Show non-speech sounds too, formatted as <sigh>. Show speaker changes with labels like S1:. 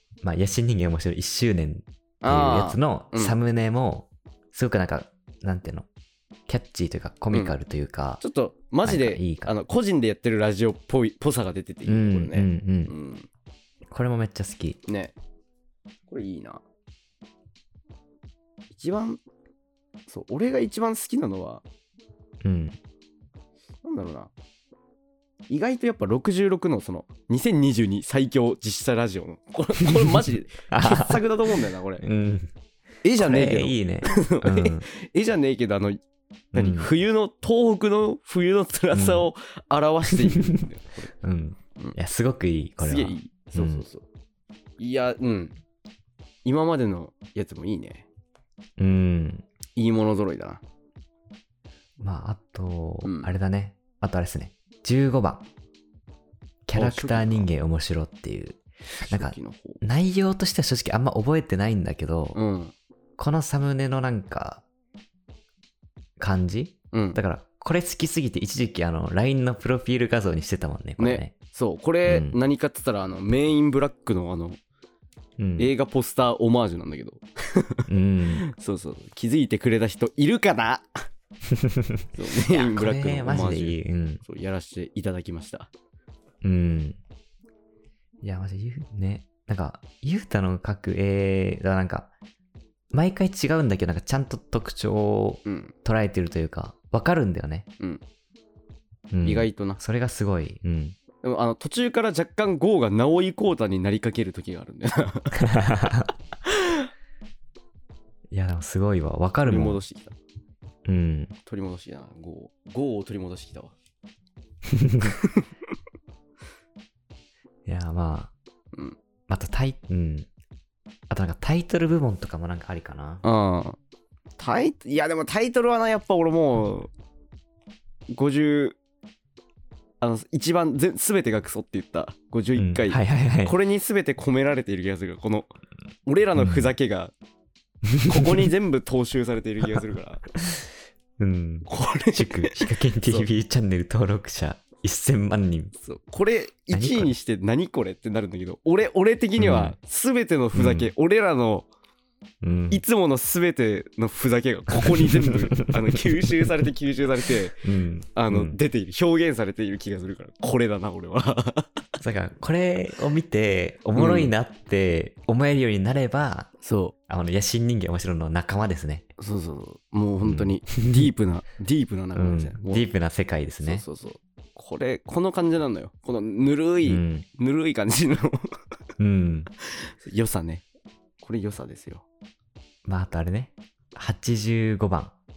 S1: まあ、野心人間面白い1周年っていうや
S2: あ
S1: つの
S2: あーうん
S1: サムネも、すごくなんか、なんていうの、キャッチーというか、コミカルというか
S2: ち、ょっとマジ
S1: なん
S2: で
S1: かいいか
S2: あの個人でやってるラジオっぽいぽさが出てていい
S1: うん、うん、う。
S2: ねこれね、うんん
S1: これもめっちゃ好き。
S2: ねこれいいな一番そう俺が一番好きなのは <laughs>
S1: うん。
S2: なんだろうな意外とやっぱ66のその2022最強実写ラジオのこれこれ
S1: <laughs>
S2: マジで傑作だと思うんだよなこれ
S1: うん。
S2: 絵じゃねえ
S1: これ
S2: け
S1: いい
S2: <laughs>
S1: ね。
S2: ど、
S1: う
S2: 絵じゃねえけどあの何、
S1: うん
S2: 冬の東北の冬の辛さを表しているんだよ、これ
S1: ん。うん
S2: うん。
S1: いや、すごくいい、 <laughs> これ
S2: す
S1: は。
S2: げえいい。そうそうそう。いや、うん。今までのやつもいいね。
S1: うん。
S2: いいもの揃いだな。
S1: まあ、あと、
S2: うん
S1: あれだね。あとあれですね。15番。キャラクター人間面白っていう。なんか
S2: 初期の方
S1: 内容としては正直あんま覚えてないんだけど、
S2: うん。
S1: このサムネのなんか、感じ
S2: うん
S1: だ。から、これ好きすぎて、一時期、あの、LINE のプロフィール画像にしてたもんね、これね。
S2: そう、これ
S1: うん
S2: 何かっつったら、あの、メインブラックのあの、
S1: うん。
S2: 映画ポスターオマージュなんだけど。
S1: うん。
S2: そうそう。気づいてくれた人いる
S1: <laughs>
S2: かなそうメインブ
S1: こ
S2: ラックの
S1: れ、
S2: オ
S1: マ
S2: マ
S1: ジ
S2: ー
S1: で
S2: ジ
S1: い
S2: ュ。
S1: い。うん。
S2: そうやらせていただきました。
S1: うん。いや、マジでゆう、ね。なんか、ゆうたの描く絵が、なんか、毎回違うんだけど、なんか、ちゃんと特徴を
S2: うん。
S1: 捉えてるというか、わかるんだよね。
S2: うん
S1: うん
S2: 意外とな。
S1: それがすごい。うん。 <laughs>
S2: でもあの途中から若干ゴーが直井浩太になりかける時があるんだよな。
S1: いや、でもすごいわ。わかる
S2: 取り
S1: もん
S2: 戻。してきた。
S1: うん。
S2: 取り戻してきたな5を5を取り戻してきたわ
S1: いや、まあ、
S2: うん
S1: あとタイ、うん。あとなんかタイトル部門とかもなんかありかな。
S2: うんタイいやでもタイトルはなやっぱ俺もう50あの一番ぜ全てがクソって言った51回、
S1: うんはいはいはい。
S2: これに全て込められている気がするこの俺らのふざけがここに全部踏襲されている気がするから
S1: <laughs> うん。
S2: これ
S1: 祝、ヒカキン TV チャンネル登録者1000万人。
S2: そうこれ
S1: 何これ
S2: 1位にして何これってなるんだけど俺俺的には全てのふざけ、
S1: うん
S2: 俺らの
S1: うん。
S2: いつもの全てのふざけがここに全部あの吸収されて吸収されて
S1: うん。
S2: あの、
S1: うん
S2: 出ている表現されている気がするからこれだな俺は
S1: だから、これを見て、おもろいなって思えるようになれば、
S2: そ
S1: あの、野心人間面白いの仲間ですね。
S2: うそうそうそうもう本当にディープなディープな
S1: う
S2: 中
S1: ん。デ
S2: ですね、
S1: ィ
S2: もう
S1: ープな世界ですね。
S2: そうそうそうこれこの感じなのよこのぬるい、
S1: うん。
S2: ぬるい感じの
S1: うん。
S2: <laughs> 良さねこれ良さですよ
S1: まあ、あとあれね。85番。